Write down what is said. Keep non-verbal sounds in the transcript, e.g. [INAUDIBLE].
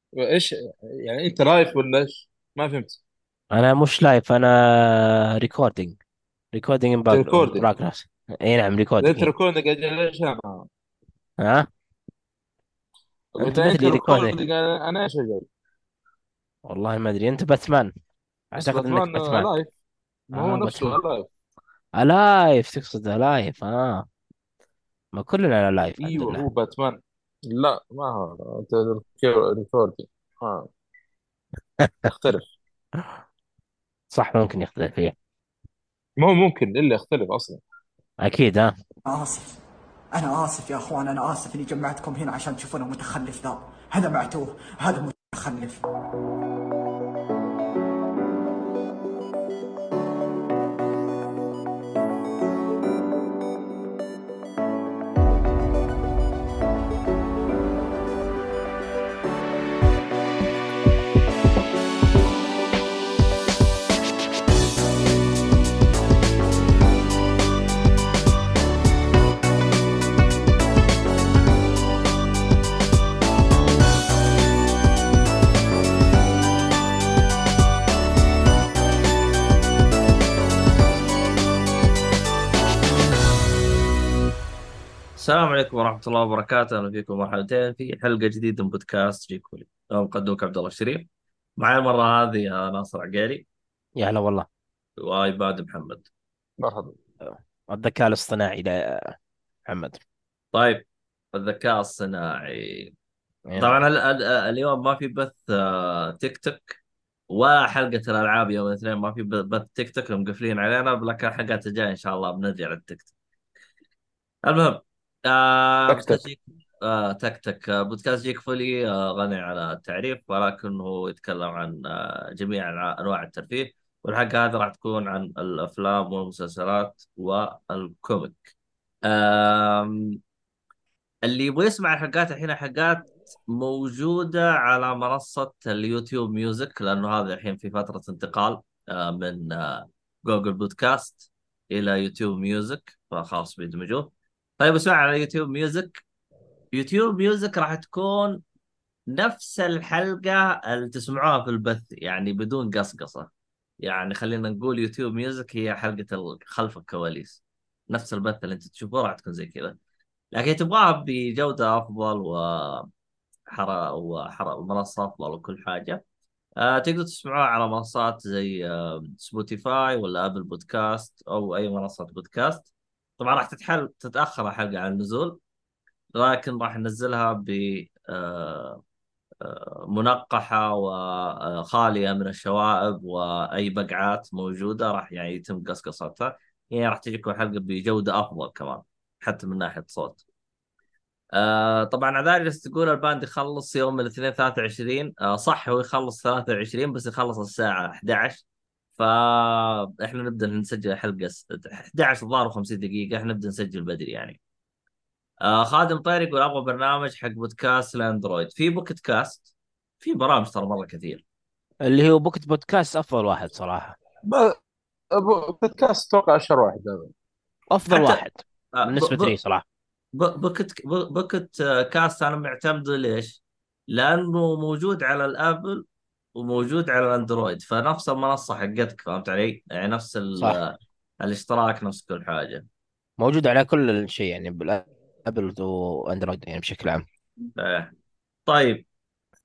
إيش يعني أنت لايف ولا إيش؟ ما فهمت. أنا مش لايف أنا ريكوردينج ريكوردينج ان بروجرس إي نعم ريكوردينج انت. ريكوردينج أجل ليش أنا؟ ها؟ أنت أنت ريكوردينج أنا أنا إيش أجل؟ والله ما أدري أنت باتمان. أعتقد إنك باتمان لايف ما هو آه نفسه لايف الايف تقصد الايف آه. ما كلنا لايف إيوه هو باتمان. لا ما هو أنت ريكوردينج آه. [LAUGHS] يختلف. صح ممكن يختلف فيه ما هو ممكن إلا يختلف أصلا. أكيد ها. آسف. أنا آسف يا أخوان أنا آسف إني جمعتكم هنا عشان تشوفون المتخلف ذا. هذا معتوه هذا متخلف. السلام عليكم ورحمة الله وبركاته، أهلا فيكم مرحبتين في حلقة جديدة من بودكاست جيك فولي. أنا مقدمك عبد الله الشريف. معي المرة هذه يا ناصر عقيلي يا هلا والله وعباد محمد. مرحبا الذكاء الاصطناعي لا محمد طيب الذكاء الصناعي نعم طبعا ال ال اليوم ما في بث آه، تيك توك ولا حلقة الألعاب يوم الاثنين ما في ب- بث تيك توك مقفلين علينا لكن الحلقات الجاية إن شاء الله بنرجع للتيك توك. المهم آه بودكاست جيك آه تك تك. آه بودكاست جيك فولي آه غني على التعريف ولكنه يتكلم عن آه جميع أنواع الترفيه. والحلقة هذه راح تكون عن الأفلام والمسلسلات والكوميك. آم اللي يبغى يسمع الحلقات الحين حلقات موجودة على منصة اليوتيوب ميوزك لأنه هذا الحين في فترة انتقال آه من آه جوجل بودكاست إلى يوتيوب ميوزك فخلاص بيدمجوه. طيب اسمع على يوتيوب ميوزك. يوتيوب ميوزك راح تكون نفس الحلقة اللي تسمعوها في البث يعني بدون قصقصة. يعني خلينا نقول يوتيوب ميوزك هي حلقة ال- خلف الكواليس. نفس البث اللي انت تشوفه راح تكون زي كذا. لكن تبغاها بجودة أفضل وحرا وحرا ومنصة أفضل وكل حاجة آه تقدر تسمعوها على منصات زي آه سبوتيفاي ولا أبل بودكاست أو أي منصة بودكاست. طبعا راح تتحل تتأخر الحلقة عن النزول لكن راح ننزلها ب آه، آه، منقحة وخالية من الشوائب وأي بقعات موجودة راح يعني يتم قصقصتها يعني راح تجيكم الحلقة بجودة أفضل كمان حتى من ناحية صوت. آه طبعا عذاري تقول الباند يخلص يوم الاثنين 23 آه صح هو يخلص 23 بس يخلص الساعة 11 فاحنا نبدأ نسجل حلقة س- 11 الظاهر و50 دقيقة إحنا نبدأ نسجل بدري يعني. آه خادم طير يقول أبغى برنامج حق بودكاست الاندرويد في بوكت كاست؟ في برامج ترى مرة كثير. اللي هو بوكت بودكاست أفضل واحد صراحة. ب- بودكاست أتوقع أشهر واحد أفضل حتى واحد آه ب بالنسبة لي ب صراحة. ب بوكت ب- بوكت آه، كاست أنا معتمده ليش؟ لأنه موجود على الآبل وموجود على الأندرويد فنفس المنصة حقتك فهمت علي؟ يعني نفس صح. الاشتراك نفس كل حاجة. موجود على كل شيء يعني بالأبل وأندرويد يعني بشكل عام. آه. طيب.